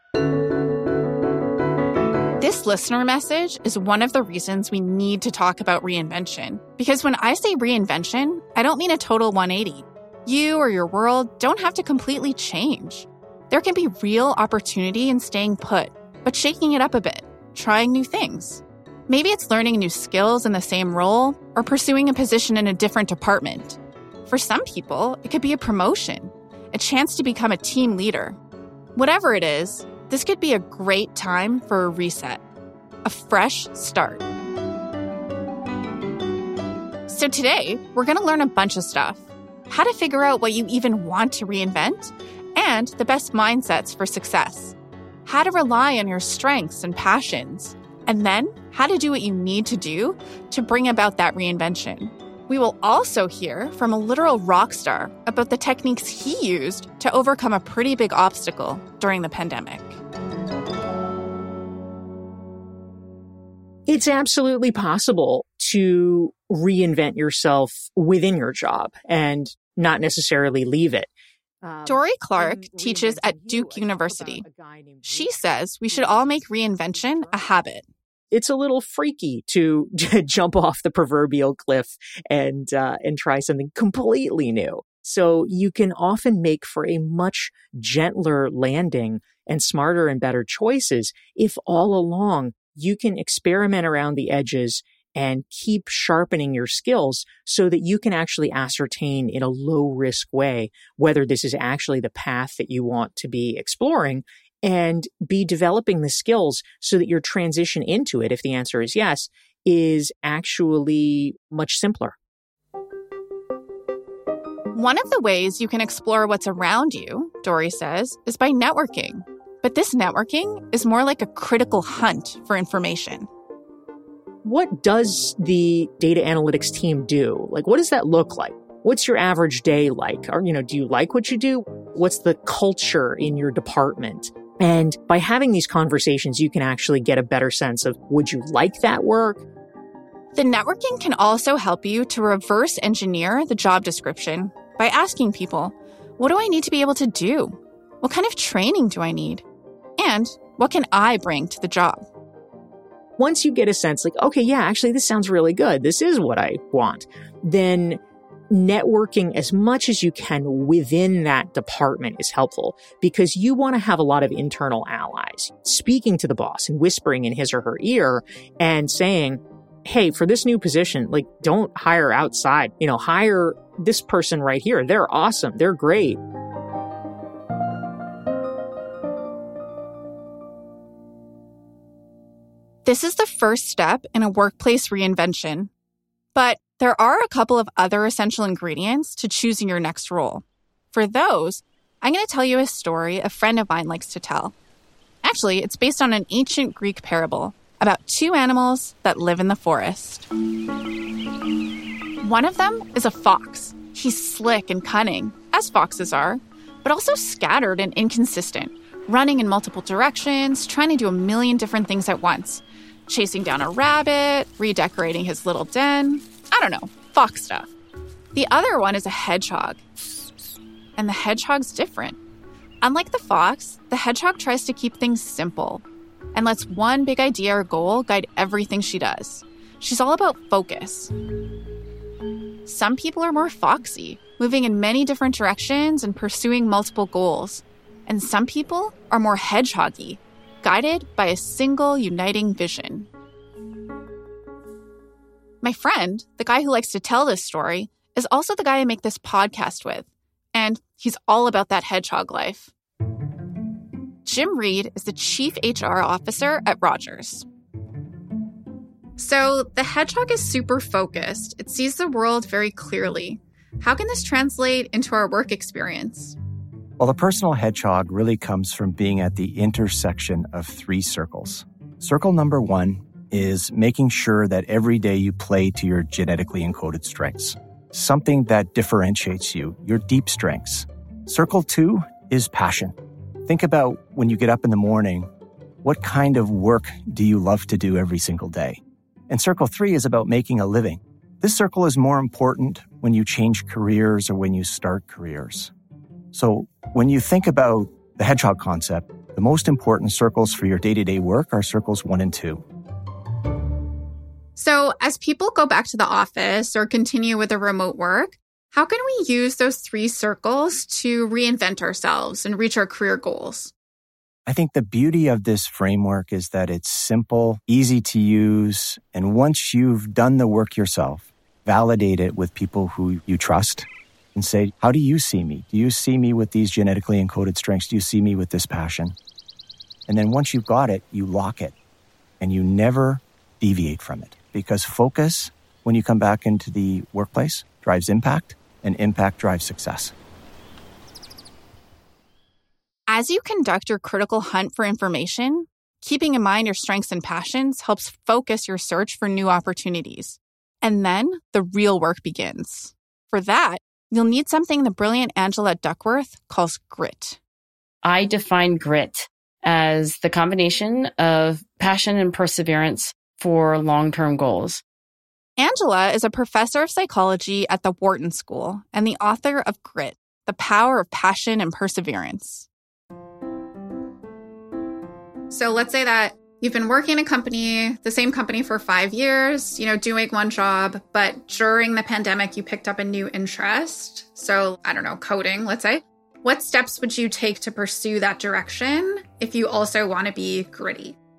This listener message is one of the reasons we need to talk about reinvention. Because when I say reinvention, I don't mean a total 180. You or your world don't have to completely change. There can be real opportunity in staying put, but shaking it up a bit, trying new things. Maybe it's learning new skills in the same role or pursuing a position in a different department. For some people, it could be a promotion, a chance to become a team leader. Whatever it is, this could be a great time for a reset, a fresh start. So, today, we're going to learn a bunch of stuff how to figure out what you even want to reinvent, and the best mindsets for success, how to rely on your strengths and passions, and then how to do what you need to do to bring about that reinvention. We will also hear from a literal rock star about the techniques he used to overcome a pretty big obstacle during the pandemic. It's absolutely possible to reinvent yourself within your job and not necessarily leave it. Um, Dorie Clark teaches at Duke University. She says we should all make reinvention a habit. It's a little freaky to jump off the proverbial cliff and uh, and try something completely new. So you can often make for a much gentler landing and smarter and better choices if all along you can experiment around the edges and keep sharpening your skills so that you can actually ascertain in a low risk way whether this is actually the path that you want to be exploring and be developing the skills so that your transition into it, if the answer is yes, is actually much simpler. One of the ways you can explore what's around you, Dorie says, is by networking. But this networking is more like a critical hunt for information. What does the data analytics team do? Like, what does that look like? What's your average day like? Or, you know, do you like what you do? What's the culture in your department? And by having these conversations, you can actually get a better sense of would you like that work? The networking can also help you to reverse engineer the job description by asking people, what do I need to be able to do? What kind of training do I need? And what can I bring to the job? Once you get a sense like, okay, yeah, actually, this sounds really good. This is what I want. Then networking as much as you can within that department is helpful because you want to have a lot of internal allies speaking to the boss and whispering in his or her ear and saying, Hey, for this new position, like don't hire outside, you know, hire this person right here. They're awesome. They're great. This is the first step in a workplace reinvention but there are a couple of other essential ingredients to choosing your next role. For those, I'm going to tell you a story a friend of mine likes to tell. Actually, it's based on an ancient Greek parable about two animals that live in the forest. One of them is a fox. He's slick and cunning, as foxes are, but also scattered and inconsistent, running in multiple directions, trying to do a million different things at once chasing down a rabbit, redecorating his little den. I don't know, fox stuff. The other one is a hedgehog. And the hedgehog's different. Unlike the fox, the hedgehog tries to keep things simple and lets one big idea or goal guide everything she does. She's all about focus. Some people are more foxy, moving in many different directions and pursuing multiple goals. And some people are more hedgehoggy, guided by a single uniting vision. My friend, the guy who likes to tell this story, is also the guy I make this podcast with, and he's all about that hedgehog life. Jim Reid is the Chief HR Officer at Rogers. So, the hedgehog is super focused. It sees the world very clearly. How can this translate into our work experience? Well, the personal hedgehog really comes from being at the intersection of three circles. Circle number one is making sure that every day you play to your genetically encoded strengths, something that differentiates you, your deep strengths. Circle two is passion. Think about when you get up in the morning, what kind of work do you love to do every single day? And circle three is about making a living. This circle is more important when you change careers or when you start careers. So when you think about the hedgehog concept, the most important circles for your day to day work are circles one and two. So, as people go back to the office or continue with the remote work, how can we use those three circles to reinvent ourselves and reach our career goals? I think the beauty of this framework is that it's simple, easy to use, and once you've done the work yourself, validate it with people who you trust and say, How do you see me? Do you see me with these genetically encoded strengths? Do you see me with this passion? And then once you've got it, you lock it and you never deviate from it because focus, when you come back into the workplace, drives impact and impact drives success. As you conduct your critical hunt for information, keeping in mind your strengths and passions helps focus your search for new opportunities. And then the real work begins. For that, You'll need something the brilliant Angela Duckworth calls grit. I define grit as the combination of passion and perseverance for long term goals. Angela is a professor of psychology at the Wharton School and the author of Grit The Power of Passion and Perseverance. So let's say that You've been working in a company, the same company for five years, you know, doing one job, but during the pandemic, you picked up a new interest. So, I don't know, coding, let's say. What steps would you take to pursue that direction if you also want to be gritty?